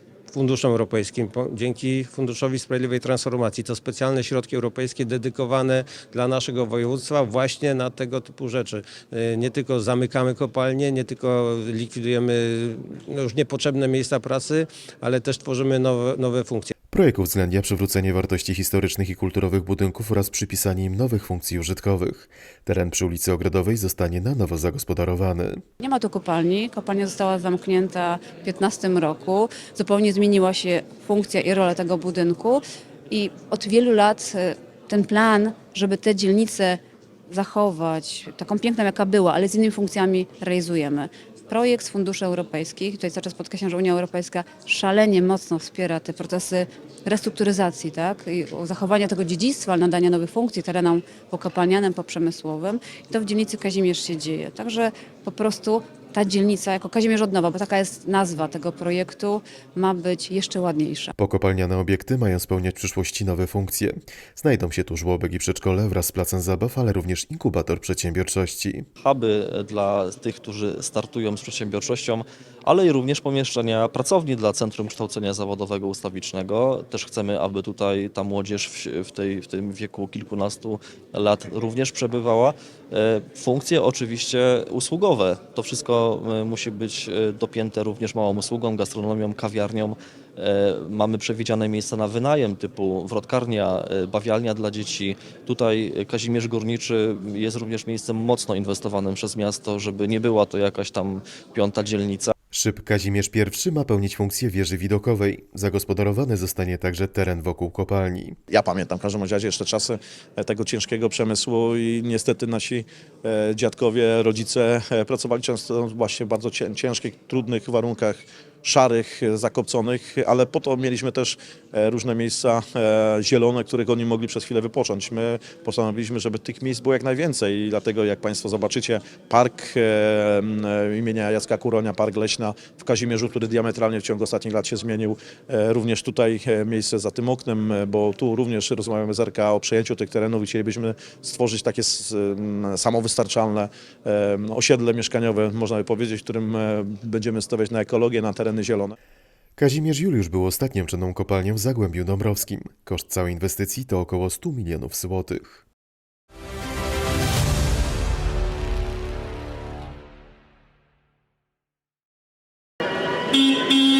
funduszom europejskim, dzięki Funduszowi Sprawiedliwej Transformacji, to specjalne środki europejskie dedykowane dla naszego województwa właśnie na tego typu rzeczy. E, Nie tylko zamykamy kopalnie, nie tylko likwidujemy no, już niepotrzebne miejsca pracy, ale też tworzymy nowe, nowe funkcje. Projekt uwzględnia przywrócenie wartości historycznych i kulturowych budynków oraz przypisanie im nowych funkcji użytkowych. Teren przy ulicy Ogrodowej zostanie na nowo zagospodarowany. Nie ma tu kopalni. Kopalnia została zamknięta w 2015 roku. Zupełnie zmieniła się funkcja i rola tego budynku. I od wielu lat e, ten plan, żeby te dzielnice zachować taką piękną, jaka była, ale z innymi funkcjami realizujemy. Projekt z funduszy europejskich, tutaj cały czas podkreślam, że Unia Europejska szalenie mocno wspiera te procesy restrukturyzacji, tak? I zachowania tego dziedzictwa, nadania nowych funkcji terenom pokopalnianym, poprzemysłowym. I to w dzielnicy Kazimierz się dzieje. Także po prostu ta dzielnica, jako Kazimierz od nowa, bo taka jest nazwa tego projektu, ma być jeszcze ładniejsza. Pokopalniane obiekty mają spełniać w przyszłości nowe funkcje. Znajdą się tu żłobek i przedszkole wraz z placem zabaw, ale również inkubator przedsiębiorczości. huby dla tych, którzy startują z przedsiębiorczością, ale i również pomieszczenia pracowni dla Centrum Kształcenia Zawodowego Ustawicznego. Też chcemy, aby tutaj ta młodzież w, w, tej, w tym wieku kilkunastu lat również przebywała. E, Funkcje oczywiście usługowe. To wszystko e, musi być e, dopięte również małą usługą, gastronomią, kawiarnią. E, Mamy przewidziane miejsca na wynajem typu wrotkarnia, bawialnia dla dzieci. Tutaj Kazimierz Górniczy jest również miejscem mocno inwestowanym przez miasto, żeby nie była to jakaś tam piąta dzielnica. Szyb Kazimierz I ma pełnić funkcję wieży widokowej. Zagospodarowany zostanie także teren wokół kopalni. Ja pamiętam w każdym razie jeszcze czasy e, tego ciężkiego przemysłu i niestety nasi e, dziadkowie, rodzice e, pracowali często właśnie w bardzo cię- ciężkich, trudnych warunkach, szarych, zakopconych, ale po to mieliśmy też różne miejsca e, zielone, których oni mogli przez chwilę wypocząć. My postanowiliśmy, żeby tych miejsc było jak najwięcej i dlatego jak Państwo zobaczycie park e, e, imienia Jacka Kuronia, park Leśna w Kazimierzu, który diametralnie w ciągu ostatnich lat się zmienił. E, Również tutaj e, miejsce za tym oknem, e, bo tu również rozmawiamy z RK o przejęciu tych terenów i chcielibyśmy stworzyć takie samowystarczalne e, osiedle mieszkaniowe, można by powiedzieć, w którym e, będziemy stawiać na ekologię, na tereny zielone. Kazimierz Juliusz był ostatnią czynną kopalnią w Zagłębiu Dąbrowskim. Koszt całej inwestycji to około 100 milionów złotych.